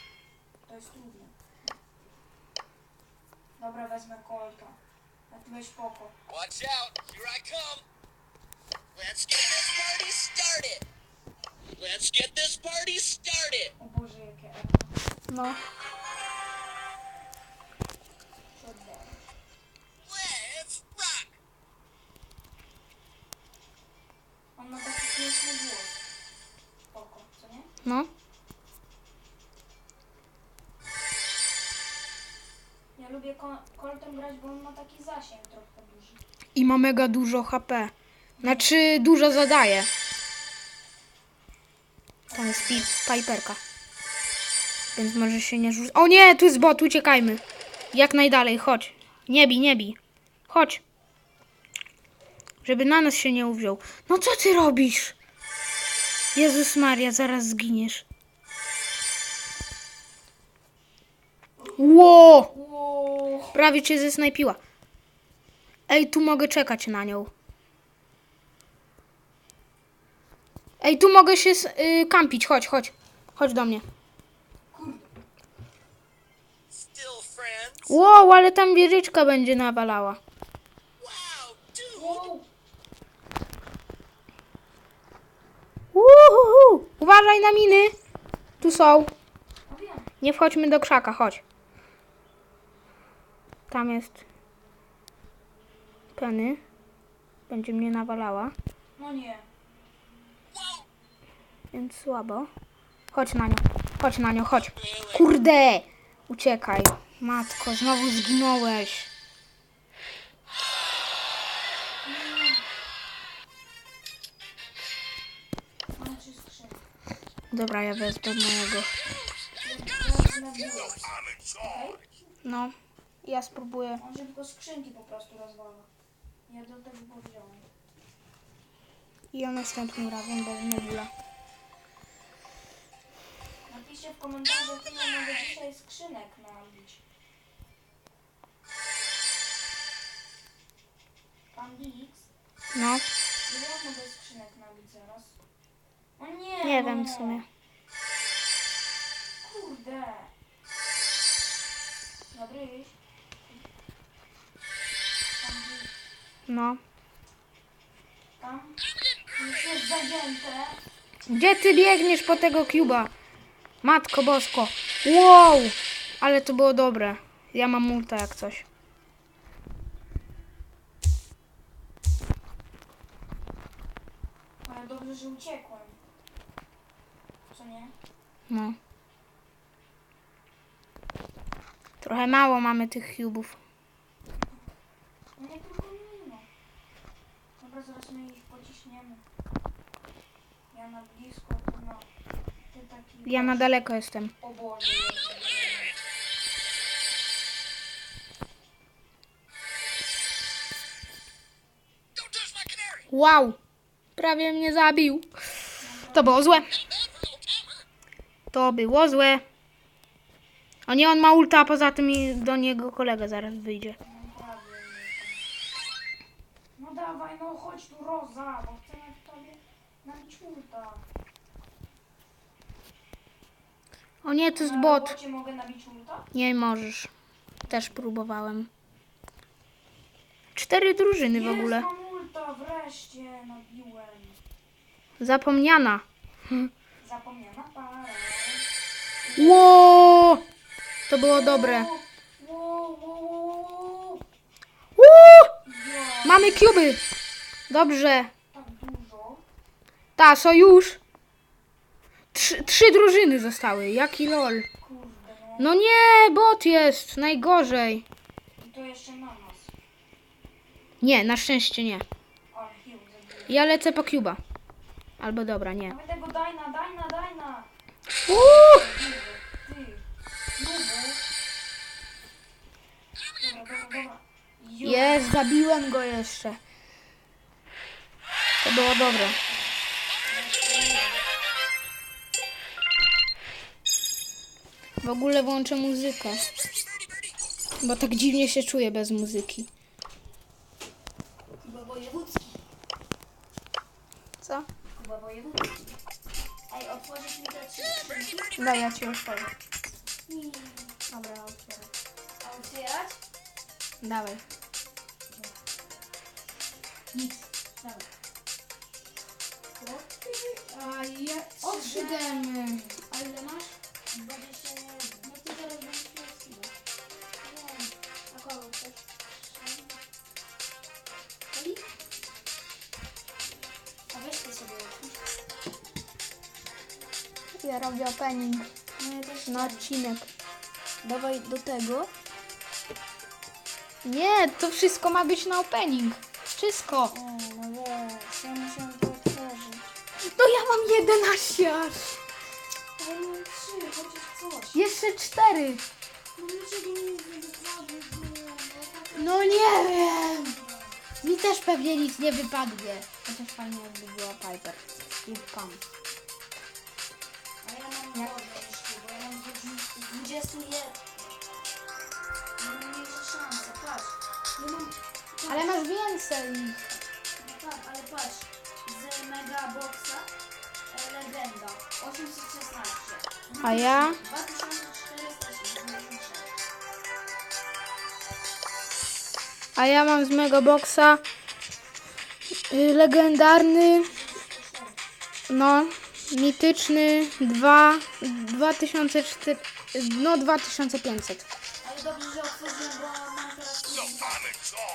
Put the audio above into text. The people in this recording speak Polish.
To jest trudne. Dobra, wezmę kolka. A ty weź poko. Watch out, here I come. Let's get this party started. Let's get this party started. O Boże, jakie echo. No. Dalej? Let's rock. On ma taki śmieszny głos. Poko, co nie? No. Ja lubię ko- koltem grać, bo on ma taki zasięg trochę duży. I ma mega dużo HP. Znaczy, dużo zadaje. Tam jest pi piperka. Więc może się nie rzucać. O nie, tu jest bot, uciekajmy. Jak najdalej, chodź. Nie bij, nie bij. Chodź. Żeby na nas się nie uwziął. No co ty robisz? Jezus Maria, zaraz zginiesz. Ło! Prawie cię zesnajpiła. Ej, tu mogę czekać na nią. Ej, tu mogę się y, kampić. Chodź, chodź. Chodź do mnie. Wow, ale tam wieżyczka będzie nawalała. Wow, dude. Wow. Uhuhu. Uważaj na miny. Tu są. Nie wchodźmy do krzaka, chodź. Tam jest. Penny. Będzie mnie nawalała. No nie. Więc słabo. Chodź na nią. Chodź na nią, chodź. Kurde! Uciekaj. Matko, znowu zginąłeś. Dobra, ja wezmę mojego. No. ja spróbuję. On szybko skrzynki po prostu rozwala. Ja do tego powiedziałem. I ja następnym razem bez Nebula. Napiszcie w komentarzu, ile mogę dzisiaj skrzynek nabić. Pan X, No, ile ja mogę skrzynek nabić zaraz? O nie! nie no. wiem w sumie. Kurde. Dobryś. Pan X, No. tam. Już jest zagięte. Gdzie ty biegniesz po tego Cuba? Matko bosko. Wow! Ale to było dobre. Ja mam multa jak coś. Ale dobrze, że uciekłem. Co nie? No. Trochę mało mamy tych cubów. No nie tylko mimo. Dobra, zaraz my ich pociśniemy. Ja na blisko, Ja na daleko jestem. Wow! Prawie mnie zabił. To było złe. To było złe. O nie, on ma ulta, a poza tym do niego kolega zaraz wyjdzie. No dawaj, no chodź tu Roza, bo chcemy w tobie nabić ulta. O nie, to jest bot. mogę nabić ulta? Nie możesz. Też próbowałem. Cztery drużyny w Jest, ogóle. mam ulta, wreszcie nabiłem. Zapomniana. Zapomniana para. Ło! To było dobre. Wow, wow, wow, wow. Ło! Ja, Mamy kuby. Dobrze. tak dużo. Ta, sojusz. Trzy, trzy drużyny zostały. Jaki lol. No. Nie, bot jest. Najgorzej. I to jeszcze na nas. Nie, na szczęście nie. Ale heal zabiję. Ja lecę po Cuba. Albo dobra, nie. Mamy tego dajna, dajna, dajna. Uuu! Ty, nubu. Dobra, dobra, dobra. Jo. Jest, zabiłem go jeszcze. To było dobre. W ogóle włączę muzykę. Bo tak dziwnie się czuję bez muzyki. Kuba wojewódzki. Co? Kuba wojewódzki. Ej, otworzysz mi te trzy skrzynki? Daj, ja ci otworzę. Dobra, otwieram. A otwierać? Dawaj. Nic. Dobra. A ja... Odszydemy. A ile masz? Robię opening No ja też na odcinek. Dawaj do tego. Nie, to wszystko ma być na opening. Wszystko. O, no wiesz, ja musiałam to otworzyć. No ja mam 11 aż. Ale mam trzy, chociaż coś. Jeszcze 4. No dlaczego mi nic nie wypadło? No nie wiem. Mi też pewnie nic nie wypadnie. Chociaż fajnie jakby była Piper. I Pam. 21. Mam mniejsze szanse, patrz. Mam... Ale masz więcej. No tak, ale patrz. Z Mega Boxa e, Legenda 816. A ja? 2476. A ja mam z Megaboxa y, legendarny, no, mityczny 2, 2004, no 2500. Ale dobrze, że otworzyłem, bo mam teraz...